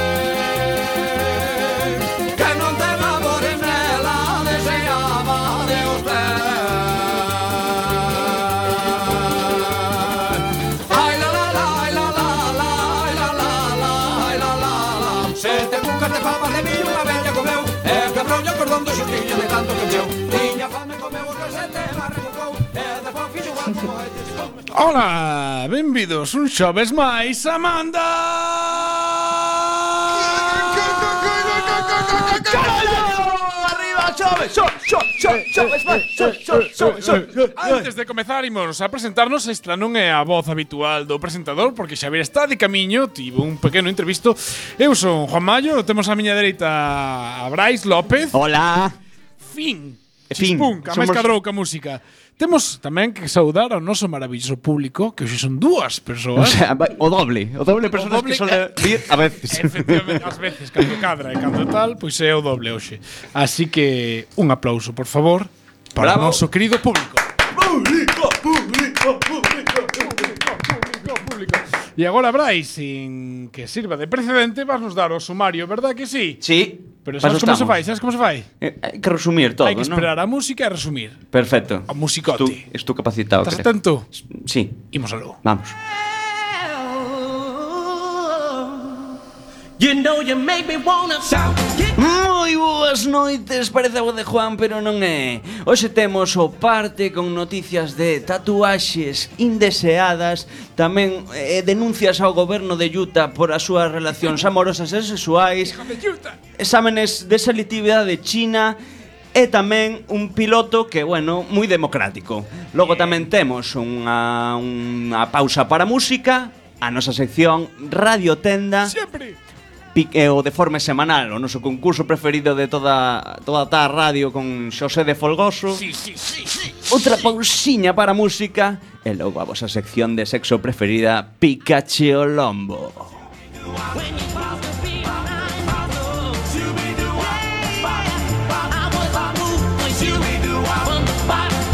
Que non te labores nela, deseaba de usted Ai la la la, ai la la la, ai la la la, ai la la la Sete cucas de papas de millo unha vella comeu E quebrou o cordón do xurtiño de tanto que meu Tiña fame comeu o casete, barra cucou E despois fixo igual como a este xistón Ola, benvidos un xoves máis a Manda Antes de comezar, imos a presentarnos Esta non é a voz habitual do presentador Porque Xavier está de camiño Tivo un pequeno entrevisto Eu son Juan Mayo Temos a miña dereita a Brais López Hola. Eh, Fin. Fin. Chispún, que a máis Somos- cadrou que a música. Temos tamén que saudar ao noso maravilloso público, que hoxe son dúas O, persoas. sea, vai- o doble, o doble personas doble que suele vir a veces. Efectivamente, ás veces, cando cadra e cando tal, pois é o doble hoxe. Así que, un aplauso, por favor, para o Bravo. noso querido público. Público, público, público. E agora, Brais, sin que sirva de precedente, vas nos dar o sumario, verdad que sí? Sí. Pero paso sabes como se estamos. fai? Sabes como se fai? Eh, Hai que resumir todo, Hai que ¿no? esperar a música e resumir. Perfecto. A musicote. Tú, estou capacitado. Estás creo. atento? Sí, Imos aló. vamos. Moi boas noites, parece a voz de Juan, pero non é. Hoxe temos o parte con noticias de tatuaxes indeseadas, tamén eh, denuncias ao goberno de Utah por as súas relacións amorosas e sexuais, exámenes de selectividade de China e tamén un piloto que, bueno, moi democrático. Logo tamén temos unha, unha pausa para música, a nosa sección Radio Tenda Sempre. piqueo de forma semanal, o noso concurso preferido de toda toda ta radio con Xosé de Folgoso. Sí, sí, sí, sí. Outra pausiña para a música e logo a vosa sección de sexo preferida, Pikachu Lombo.